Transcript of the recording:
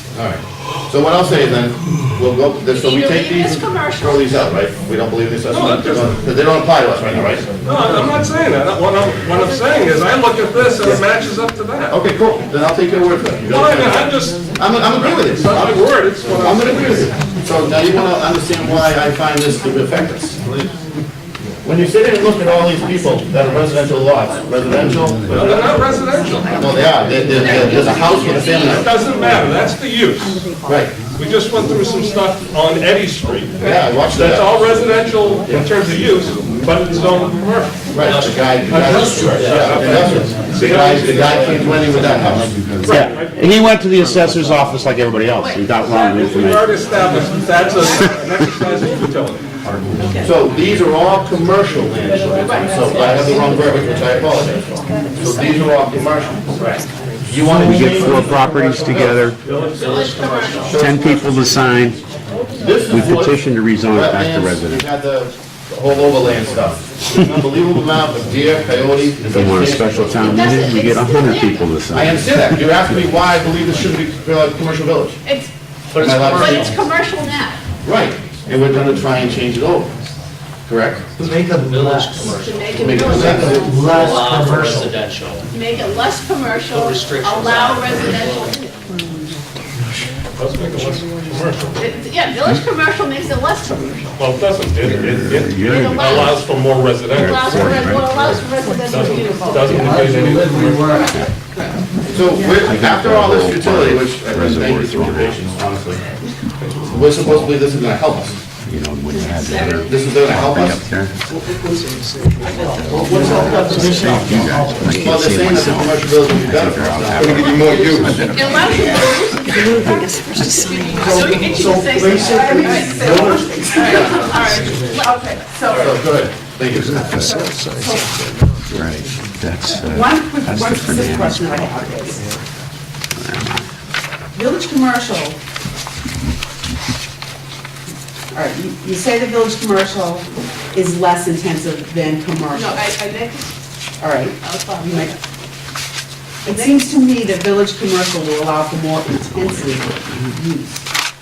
All right. So what I'll say then, we'll go, so we Either take leave these, this commercial- throw these out, right? We don't believe this No, that assessment, doesn't- because they don't apply to us right now, right? No, I'm not saying that. What I'm, what I'm saying is I look at this and it matches up to that. Okay, cool, then I'll take your word for it. You Well, got I it. mean, I'm just, I'm, I'm agree with it's this. not my I'm word, it's what I'm. gonna agree with you. So now you wanna understand why I find this to affect us. When you sit here and look at all these people that are residential lots, residential, But They're not residential. It no, they are, There- there- there- there's a house with a family, on it. doesn't matter, that's the use. right? We just went through some stuff on Eddy Street. Yeah, I watched that. That's all residential in terms of use, but it's zoned commercial. Right, the guy, the guy. Yeah, industrial. The guy, the guy came running with that house. Yeah, and he went to the assessor's office like everybody else, and got wrong We information. already established that that's a- an exercise of utility. So these are all commercial land shortages, so if I have the wrong verbiage, which I apologize for. So these are all commercial. Right. You want to We get change four properties together, Village commercial. 10 people to sign, this we is what petition to rezone it back wetlands, to you residential. got the the whole overland stuff. An Unbelievable amount of deer, coyote. If we want a special town meeting, we get 100 people to I sign. understand that. You're asking me why I believe this should be a commercial village. It's, But it's but it's commercial now. Right, and we're gonna try and change it over, correct? Make a village commercial. To make it Make it village, Less Allow for commercial. residential. make it less commercial, Put restrictions allow on it. residential. in it. Let's make it less commercial. It- Yeah, village commercial makes it less commercial. Well, it doesn't, it, it, it It You're- allows allows, for more residential. allows for, res- well, allows for residential Doesn't, use. doesn't negate any of the commercial. So we're, after all this futility, which I really thank you for your patience, honestly, we're supposed to believe this is gonna help us. You know, when you have that This is gonna help up us. there, Well, they're saying that the commercial building will be better for us. It's gonna give you more use. It allows you to use. So you can So say something. basically, village All right, okay, so So, go ahead, thank you. right, that's, uh, One quick, That's one the Fernandez specific question I have is, village commercial, all right, you- you say the village commercial is less intensive than No, commercial, I, I make, all right? I'll follow. You might- It seems to me that village commercial will allow for more intensive use